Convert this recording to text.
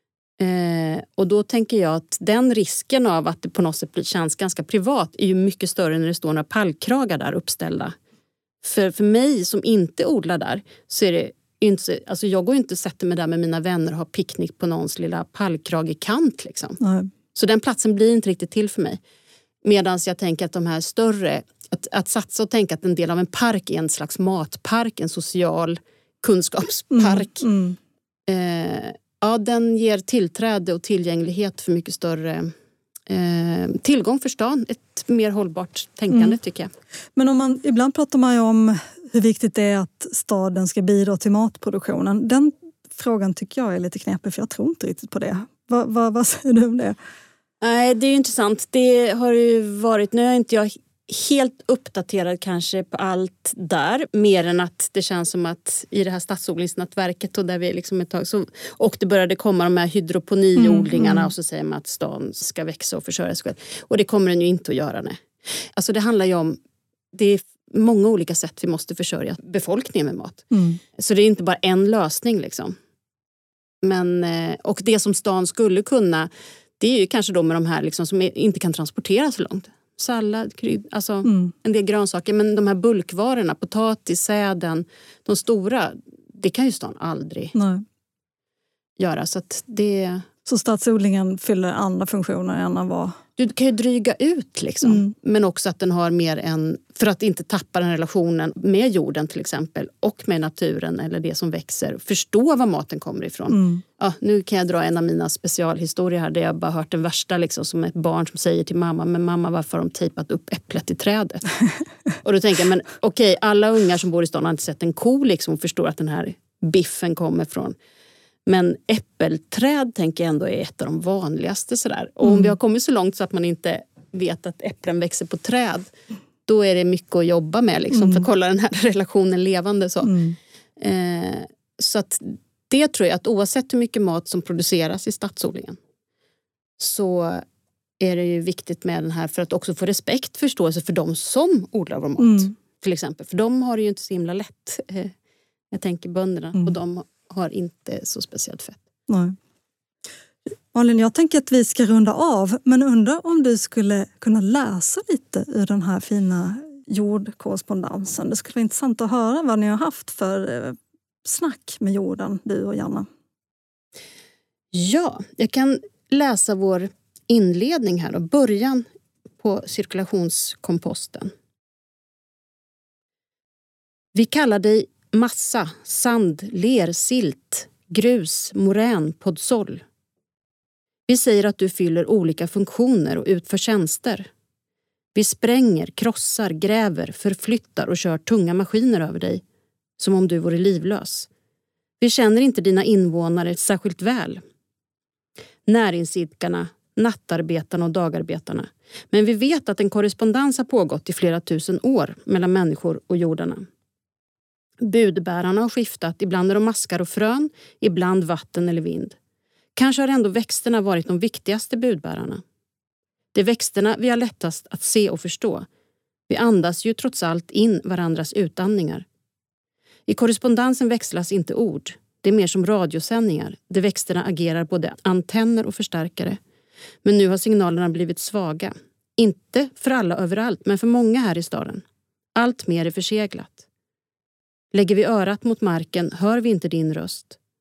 Eh, och då tänker jag att den risken av att det på något sätt känns ganska privat är ju mycket större när det står några pallkragar där uppställda. För, för mig som inte odlar där så är det inte, alltså jag går inte och sätter mig där med mina vänner och har picknick på någons lilla pallkragekant. Liksom. Nej. Så den platsen blir inte riktigt till för mig. Medan jag tänker att de här större, att, att satsa och tänka att en del av en park är en slags matpark, en social kunskapspark. Mm, mm. Eh, ja, den ger tillträde och tillgänglighet för mycket större eh, tillgång för stan. Ett mer hållbart tänkande mm. tycker jag. Men om man, ibland pratar man ju om hur viktigt det är att staden ska bidra till matproduktionen. Den frågan tycker jag är lite knepig för jag tror inte riktigt på det. Va, va, vad säger du om det? Nej, det är intressant. Det har ju varit, nu är inte jag helt uppdaterad kanske på allt där. Mer än att det känns som att i det här stadsodlingsnätverket och där vi liksom ett tag så, och det började komma de här hydroponiodlingarna mm, och så säger man att stan ska växa och försörja sig själv. Och det kommer den ju inte att göra. Nej. Alltså det handlar ju om det är många olika sätt vi måste försörja befolkningen med mat. Mm. Så det är inte bara en lösning. liksom. Men, eh, och det som stan skulle kunna det är ju kanske då med de här liksom som inte kan transporteras så långt. Sallad, krydd, alltså mm. en del grönsaker. Men de här bulkvarorna, potatis, säden, de stora, det kan ju stan aldrig Nej. göra. Så det... Så stadsodlingen fyller andra funktioner än vad du kan ju dryga ut liksom. Mm. Men också att den har mer en, för att inte tappa den relationen med jorden till exempel och med naturen eller det som växer. Förstå var maten kommer ifrån. Mm. Ja, nu kan jag dra en av mina specialhistorier här där jag bara hört den värsta liksom, som ett barn som säger till mamma, men mamma varför har de tejpat upp äpplet i trädet? och då tänker jag, men okej, okay, alla ungar som bor i stan har inte sett en ko liksom och förstår att den här biffen kommer från men äppelträd tänker jag ändå är ett av de vanligaste. Sådär. Och mm. om vi har kommit så långt så att man inte vet att äpplen växer på träd då är det mycket att jobba med liksom, mm. för att kolla den här relationen levande. Så, mm. eh, så att det tror jag att oavsett hur mycket mat som produceras i stadsodlingen så är det ju viktigt med den här för att också få respekt förståelse för de som odlar vår mat. Mm. Till exempel. För de har det ju inte så himla lätt. Eh, jag tänker bönderna mm. och de har inte så speciellt fett. Nej. Malin, jag tänker att vi ska runda av, men undrar om du skulle kunna läsa lite ur den här fina jordkorrespondensen. Det skulle vara intressant att höra vad ni har haft för eh, snack med jorden, du och Janna. Ja, jag kan läsa vår inledning här och början på cirkulationskomposten. Vi kallar dig massa, sand, ler, silt, grus, morän, podsol. Vi säger att du fyller olika funktioner och utför tjänster. Vi spränger, krossar, gräver, förflyttar och kör tunga maskiner över dig, som om du vore livlös. Vi känner inte dina invånare särskilt väl. Näringsidkarna, nattarbetarna och dagarbetarna. Men vi vet att en korrespondens har pågått i flera tusen år mellan människor och jordarna. Budbärarna har skiftat, ibland är de maskar och frön, ibland vatten eller vind. Kanske har ändå växterna varit de viktigaste budbärarna. Det är växterna vi har lättast att se och förstå. Vi andas ju trots allt in varandras utandningar. I korrespondensen växlas inte ord. Det är mer som radiosändningar där växterna agerar både antenner och förstärkare. Men nu har signalerna blivit svaga. Inte för alla överallt, men för många här i staden. Allt mer är förseglat. Lägger vi örat mot marken hör vi inte din röst.